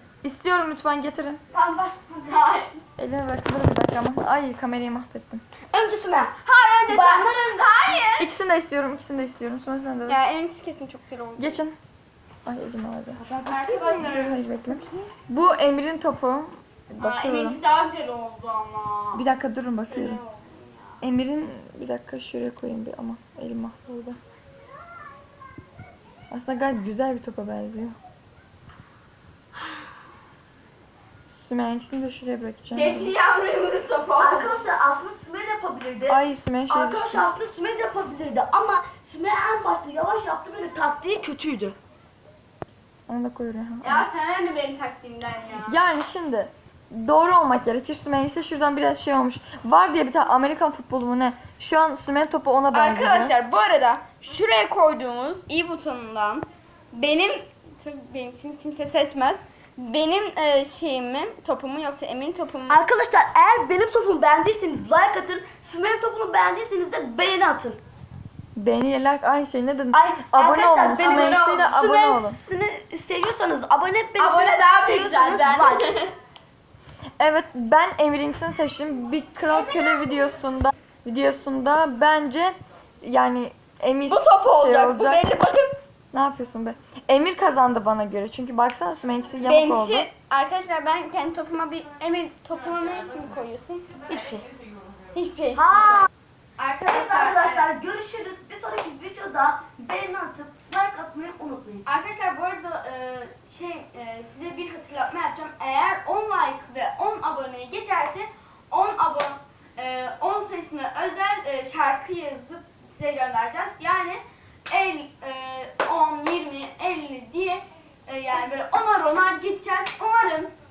İstiyorum lütfen getirin. Tamam var. Hayır. Elime bırakın dur bir dakika ama. Ay kamerayı mahvettim. Önce Sümer. Hayır önce sen. Hayır. İkisini de istiyorum, ikisini de istiyorum. Sonra sen de. Ya eminkisi kesin çok güzel oldu. Geçin. Ay elim ağrıdı. Arkadaşlar. Hayır bekle. Bu Emir'in topu. Aa, Bakıyorum. eminkisi daha güzel oldu ama. Bir dakika durun bakıyorum. Emir'in bir dakika şuraya koyayım bir ama elim mahvoldu. Aslında gayet güzel bir topa benziyor. İkisini de şuraya bırakacağım. Geçti yavru yumru topu. Arkadaşlar aslında Sümer de yapabilirdi. Ay Sümeyye şey. Arkadaşlar aslında Sümer de yapabilirdi ama Sümer en başta yavaş yaptı böyle taktiği kötüydü. Onu da koy oraya. ha. Ya sen de benim taktiğimden ya. Yani şimdi doğru olmak gerekir. Sümeyye ise şuradan biraz şey olmuş. Var diye bir tane Amerikan futbolu mu ne? Şu an Sümeyye topu ona benziyor. Arkadaşlar bu arada şuraya koyduğumuz i butonundan benim tabii benimkini kimse seçmez. Benim e, şeyimi, topumu yoksa Emin topumu. Arkadaşlar eğer benim topumu beğendiyseniz like atın. Sümer'in topunu beğendiyseniz de beğeni atın. Beğeni, like, aynı şey ne dedim? Ay, abone arkadaşlar, olun. benim- abone olun. sini seviyorsanız abone etmeyi Abone daha zaten. like. Evet ben Emir'inkisini seçtim. Bir Kral Köle videosunda videosunda bence yani Emir bu top şey olacak. Bu belli bakın. Ne yapıyorsun be? Emir kazandı bana göre. Çünkü baksana Sümeyye'nkisi yamuk oldu. Benimki arkadaşlar ben kendi topuma bir Emir topuma ne isim koyuyorsun? Hiçbir şey. Hiçbir şey. Ha. Arkadaşlar, arkadaşlar görüşürüz. Bir sonraki videoda beğeni atıp like atmayı unutmayın. Arkadaşlar bu arada e, şey e, size bir hatırlatma yapacağım. Eğer 10 like ve 10 aboneyi geçerse 10 abone e, 10 sayısına özel e, şarkı yazıp size göndereceğiz. Yani 50, e, 10, 20, 50 diye e, yani böyle onar onar gideceğiz. Umarım